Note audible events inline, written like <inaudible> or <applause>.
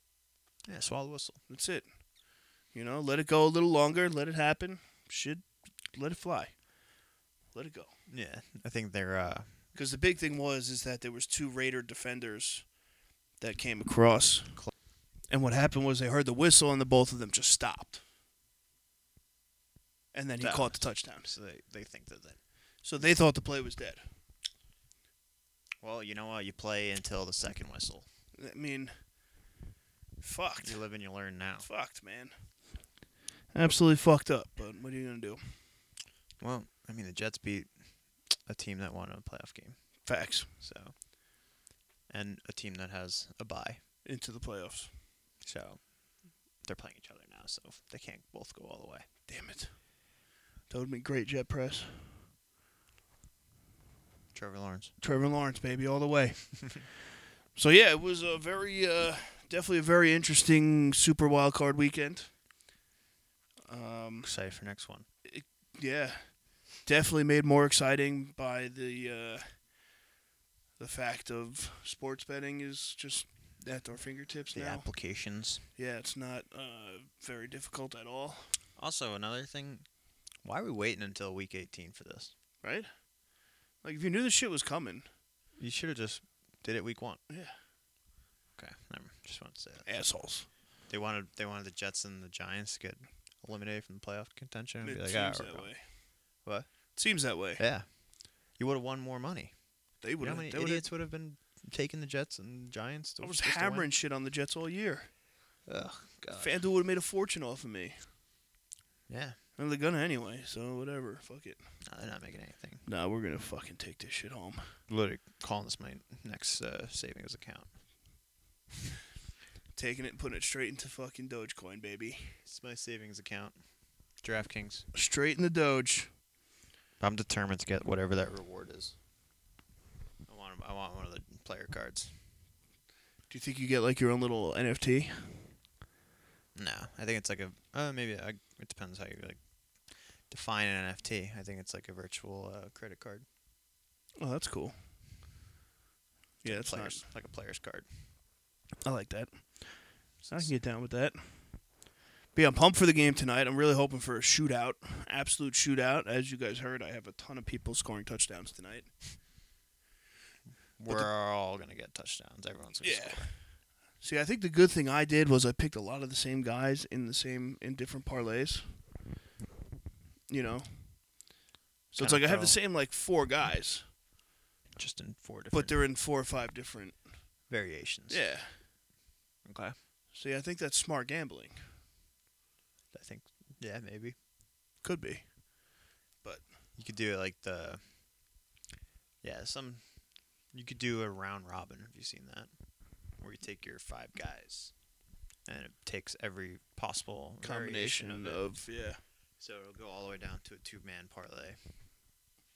yeah, swallow the whistle. That's it. You know, let it go a little longer. Let it happen. Shit, let it fly. Let it go. Yeah, I think they're uh, Because the big thing was is that there was two Raider defenders that came across, and what happened was they heard the whistle and the both of them just stopped. And then he That- caught the touchdown. so they they think that they, So they thought the play was dead. well, you know what, you play until the second whistle. I mean, fucked. You live and you learn now. Fucked, man. Absolutely fucked up, but what are you going to do? Well, I mean the Jets beat a team that won a playoff game, Facts. so and a team that has a bye. Into the playoffs. So they're playing each other now, so they can't both go all the way. Damn it. That would have been great, Jet Press. Trevor Lawrence. Trevor Lawrence, baby, all the <laughs> way. so, yeah, it was a very, uh, definitely a very interesting Super Wild Card weekend. Um, Excited for next one. yeah, definitely made more exciting by the uh, the fact of sports betting is just at our fingertips The now. applications. Yeah, it's not uh, very difficult at all, Also another thing, why are we waiting until week eighteen for this? right? Like if you knew this shit was coming, You should have just did it week one. Yeah. Okay. I just wanted to say that. assholes. They wanted they wanted the Jets and the Giants to get eliminated from the playoff contention and It be like, "Ah, seems we're that going." way. What? It seems that way. Yeah. You would have won more money. They You would know have. how many idiots would have been taking the Jets and Giants? To I was just to win? hammering shit on the Jets all year. Ugh, God. FanDuel would have made a fortune off of me. yeah. And they're gonna anyway, so whatever. Fuck it. No, they're not making anything. Nah, we're gonna fucking take this shit home. Literally calling this my next uh, savings account. Taking it and putting it straight into fucking Dogecoin, baby. It's my savings account. DraftKings. Straight in the Doge. I'm determined to get whatever that reward is. I want I want one of the player cards. Do you think you get like your own little NFT? No, I think it's like a uh, maybe a, it depends how you like define an NFT. I think it's like a virtual uh, credit card. Oh, that's cool. Yeah, that's nice. players like a player's card. I like that. I can get down with that. But yeah, I'm pumped for the game tonight. I'm really hoping for a shootout, absolute shootout. As you guys heard, I have a ton of people scoring touchdowns tonight. We're all gonna get touchdowns. Everyone's gonna Yeah. score. See, I think the good thing I did was I picked a lot of the same guys in the same in different parlays. You know, so it's Kinda like I have throw. the same like four guys, Just in four different but they're in four or five different. variations. Yeah. Okay. See, I think that's smart gambling. I think yeah maybe Could be. you could do it like the yeah some you could do a round robin. Have you seen that? Where you take your five guys and it takes every possible variation Combination of it. of yeah. So it'll go all the way down to a two man parlay